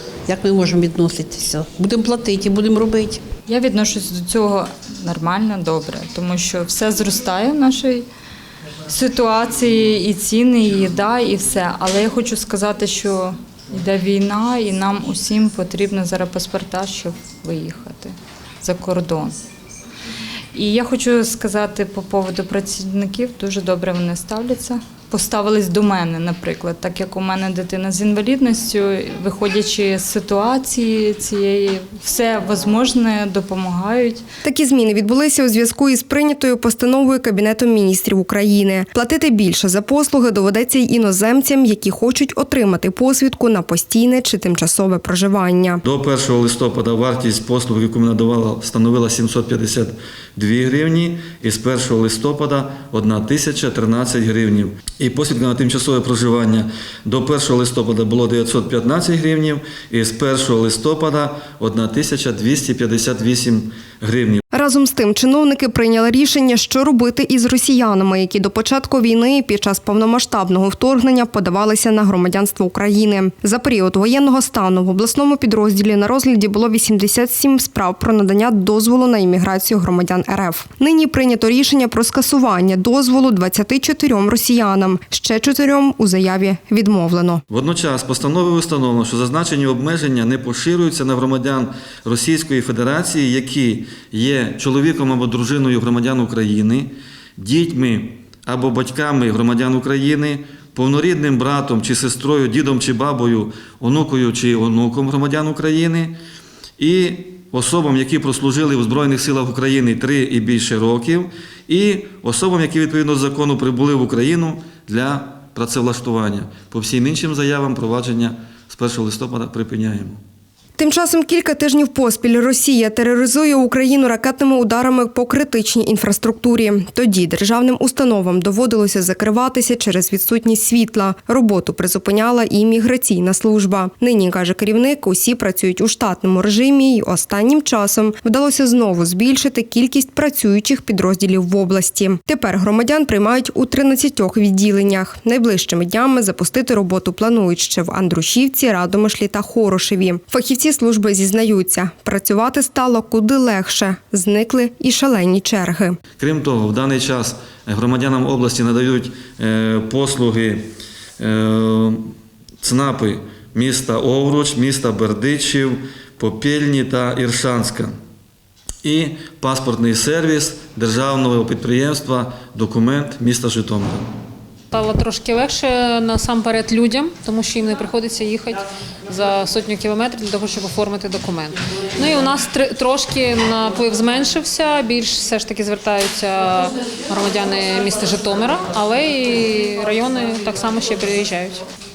як ми можемо відноситися? Будемо платити, будемо робити. Я відношусь до цього нормально, добре, тому що все зростає в нашій ситуації, і ціни, і їда, і все. Але я хочу сказати, що йде війна, і нам усім потрібно зараз паспорта, щоб виїхати за кордон. І я хочу сказати по поводу працівників, дуже добре вони ставляться. Поставились до мене, наприклад, так як у мене дитина з інвалідністю, виходячи з ситуації цієї, все можливе допомагають. Такі зміни відбулися у зв'язку із прийнятою постановою Кабінету міністрів України. Платити більше за послуги доведеться й іноземцям, які хочуть отримати посвідку на постійне чи тимчасове проживання. До 1 листопада вартість послуг, яку ми надавали, становила 752 гривні, і з 1 листопада 1013 гривнів. І посвідка на тимчасове проживання до 1 листопада було 915 гривнів, і з 1 листопада 1258 гривнів. Разом з тим, чиновники прийняли рішення, що робити із росіянами, які до початку війни під час повномасштабного вторгнення подавалися на громадянство України. За період воєнного стану в обласному підрозділі на розгляді було 87 справ про надання дозволу на імміграцію громадян РФ. Нині прийнято рішення про скасування дозволу 24 росіянам. Ще чотирьом у заяві відмовлено. Водночас постановою встановлено, що зазначені обмеження не поширюються на громадян Російської Федерації, які є чоловіком або дружиною громадян України, дітьми або батьками громадян України, повнорідним братом чи сестрою, дідом чи бабою, онукою чи онуком громадян України, і особам, які прослужили в Збройних силах України три і більше років, і особам, які відповідно до закону прибули в Україну для працевлаштування. По всім іншим заявам провадження з 1 листопада припиняємо. Тим часом кілька тижнів поспіль Росія тероризує Україну ракетними ударами по критичній інфраструктурі. Тоді державним установам доводилося закриватися через відсутність світла. Роботу призупиняла і міграційна служба. Нині каже керівник, усі працюють у штатному режимі, і останнім часом вдалося знову збільшити кількість працюючих підрозділів в області. Тепер громадян приймають у 13 відділеннях. Найближчими днями запустити роботу планують ще в Андрушівці, Радомишлі та Хорошеві. Фахівці служби зізнаються, працювати стало куди легше. Зникли і шалені черги. Крім того, в даний час громадянам області надають е, послуги е, ЦНАПи міста Овруч, міста Бердичів, Попільні та Іршанська. І паспортний сервіс державного підприємства Документ міста Житомира. Стало трошки легше насамперед людям, тому що їм не приходиться їхати за сотню кілометрів для того, щоб оформити документ. Ну і у нас тр- трошки наплив зменшився. Більш все ж таки звертаються громадяни міста Житомира, але і райони так само ще приїжджають.